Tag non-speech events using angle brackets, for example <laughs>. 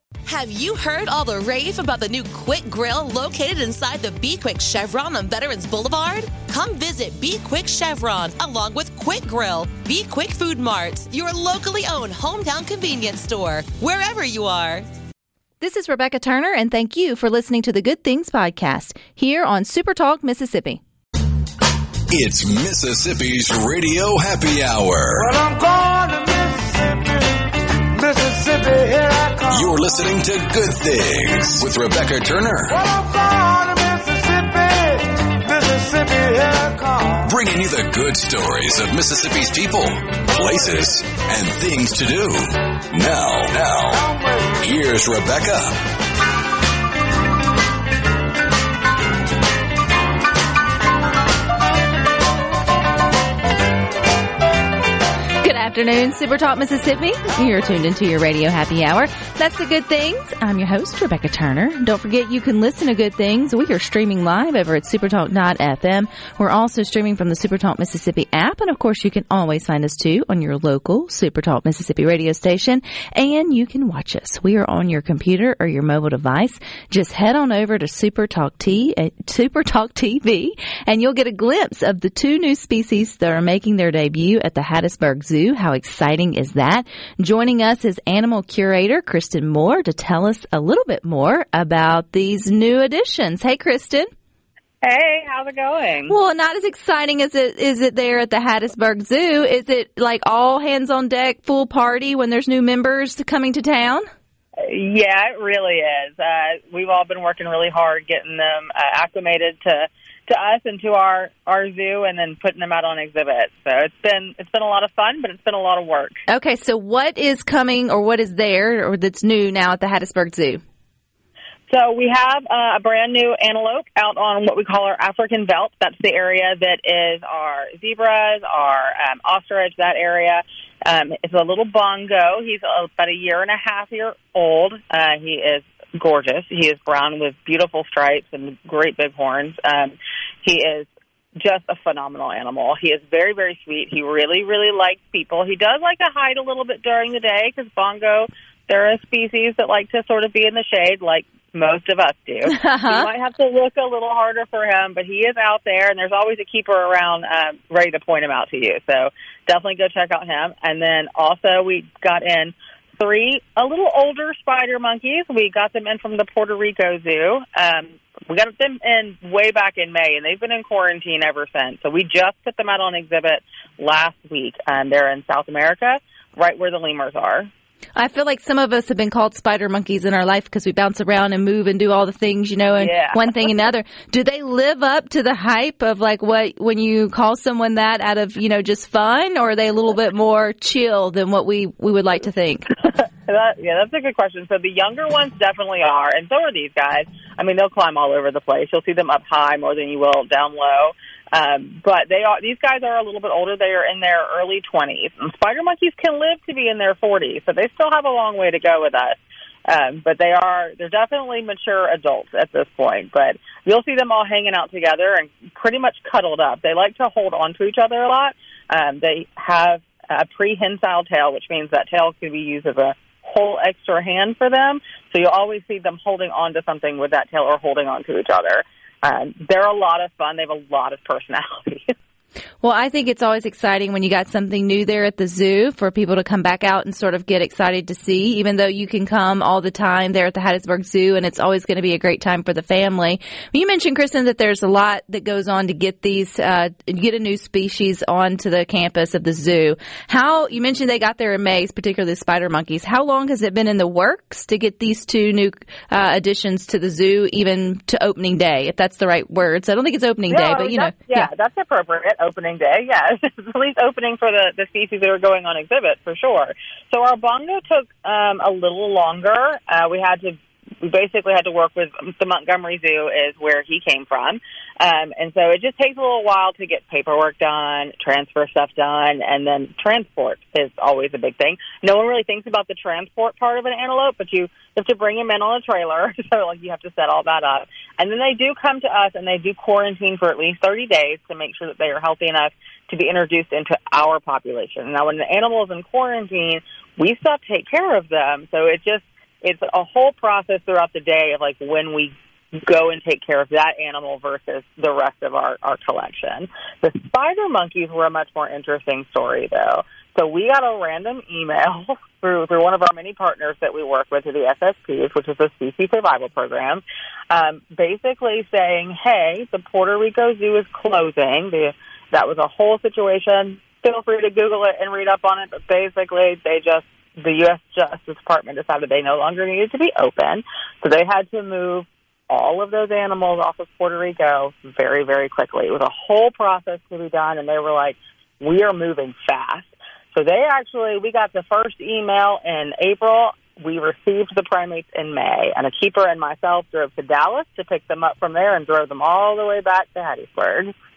Have you heard all the rave about the new Quick Grill located inside the Be Quick Chevron on Veterans Boulevard? Come visit Be Quick Chevron along with Quick Grill, Be Quick Food Marts, your locally owned hometown convenience store, wherever you are. This is Rebecca Turner, and thank you for listening to the Good Things Podcast here on Supertalk Mississippi. It's Mississippi's Radio Happy Hour. Mississippi. Here I come. You're listening to Good Things with Rebecca Turner. Mississippi. Mississippi, here I come. Bringing you the good stories of Mississippi's people, places, and things to do. Now, now, here's Rebecca. Afternoon, Super Talk Mississippi. You're tuned into your radio happy hour. That's the good things. I'm your host, Rebecca Turner. Don't forget you can listen to good things. We are streaming live over at supertalk.fm. We're also streaming from the Supertalk Mississippi app. And of course, you can always find us too on your local Supertalk Mississippi radio station. And you can watch us. We are on your computer or your mobile device. Just head on over to Supertalk T, uh, Supertalk TV and you'll get a glimpse of the two new species that are making their debut at the Hattiesburg Zoo. How exciting is that? Joining us is animal curator Kristen Moore to tell us a little bit more about these new additions. Hey, Kristen. Hey, how's it going? Well, not as exciting as it is it there at the Hattiesburg Zoo. Is it like all hands on deck, full party when there's new members coming to town? Yeah, it really is. Uh, we've all been working really hard getting them uh, acclimated to to us and to our our zoo, and then putting them out on exhibit. So it's been it's been a lot of fun, but it's been a lot of work. Okay, so what is coming or what is there or that's new now at the Hattiesburg Zoo? So we have uh, a brand new antelope out on what we call our African veldt. That's the area that is our zebras, our um, ostrich, that area. Um, it's a little bongo. He's about a year and a half year old. Uh, he is gorgeous. He is brown with beautiful stripes and great big horns. Um, he is just a phenomenal animal. He is very, very sweet. He really, really likes people. He does like to hide a little bit during the day because bongo, they're a species that like to sort of be in the shade like most of us do. <laughs> Uh-huh. You might have to look a little harder for him, but he is out there, and there's always a keeper around um, ready to point him out to you. So definitely go check out him. And then also we got in three a little older spider monkeys. We got them in from the Puerto Rico Zoo. Um, we got them in way back in May, and they've been in quarantine ever since. So we just put them out on exhibit last week, and they're in South America, right where the lemurs are. I feel like some of us have been called spider monkeys in our life because we bounce around and move and do all the things, you know, and Yeah. one thing and another. <laughs> Do they live up to the hype of like what when you call someone that out of, you know, just fun or are they a little bit more chill than what we we would like to think? <laughs> That, yeah, that's a good question. So the younger ones definitely are, and so are these guys. I mean, they'll climb all over the place. You'll see them up high more than you will down low. Um, but they are these guys are a little bit older. They are in their early twenties. Spider monkeys can live to be in their forties, so they still have a long way to go with us. Um, but they are they're definitely mature adults at this point. But you'll see them all hanging out together and pretty much cuddled up. They like to hold on to each other a lot. Um, they have a prehensile tail, which means that tail can be used as a whole extra hand for them. So you'll always see them holding on to something with that tail or holding on to each other. Um, they're a lot of fun. They have a lot of personality. <laughs> Well, I think it's always exciting when you got something new there at the zoo for people to come back out and sort of get excited to see, even though you can come all the time there at the Hattiesburg Zoo and it's always going to be a great time for the family. You mentioned, Kristen, that there's a lot that goes on to get these, uh, get a new species onto the campus of the zoo. How, you mentioned they got there in May, particularly the spider monkeys. How long has it been in the works to get these two new, uh, additions to the zoo, even to opening day, if that's the right words? I don't think it's opening day, but you know. that's- yeah, that's appropriate. Opening day, <laughs> yeah, at least opening for the the species that are going on exhibit for sure. So our bongo took um, a little longer. Uh, we had to. Basically had to work with the Montgomery Zoo is where he came from, um, and so it just takes a little while to get paperwork done, transfer stuff done, and then transport is always a big thing. No one really thinks about the transport part of an antelope, but you have to bring him in on a trailer, <laughs> so like you have to set all that up. And then they do come to us and they do quarantine for at least 30 days to make sure that they are healthy enough to be introduced into our population. Now, when the animal is in quarantine, we still take care of them. So it just it's a whole process throughout the day of like when we go and take care of that animal versus the rest of our, our collection. The spider monkeys were a much more interesting story though. So we got a random email <laughs> through through one of our many partners that we work with through the SSPs, which is the species survival program, um, basically saying, "Hey, the Puerto Rico Zoo is closing." The, that was a whole situation. Feel free to Google it and read up on it. But basically, they just the U.S. Justice Department decided they no longer needed to be open, so they had to move all of those animals off of Puerto Rico very, very quickly. It was a whole process to be done, and they were like, "We are moving fast." So they actually, we got the first email in April. We received the primates in May, and a keeper and myself drove to Dallas to pick them up from there and drove them all the way back to Hattiesburg.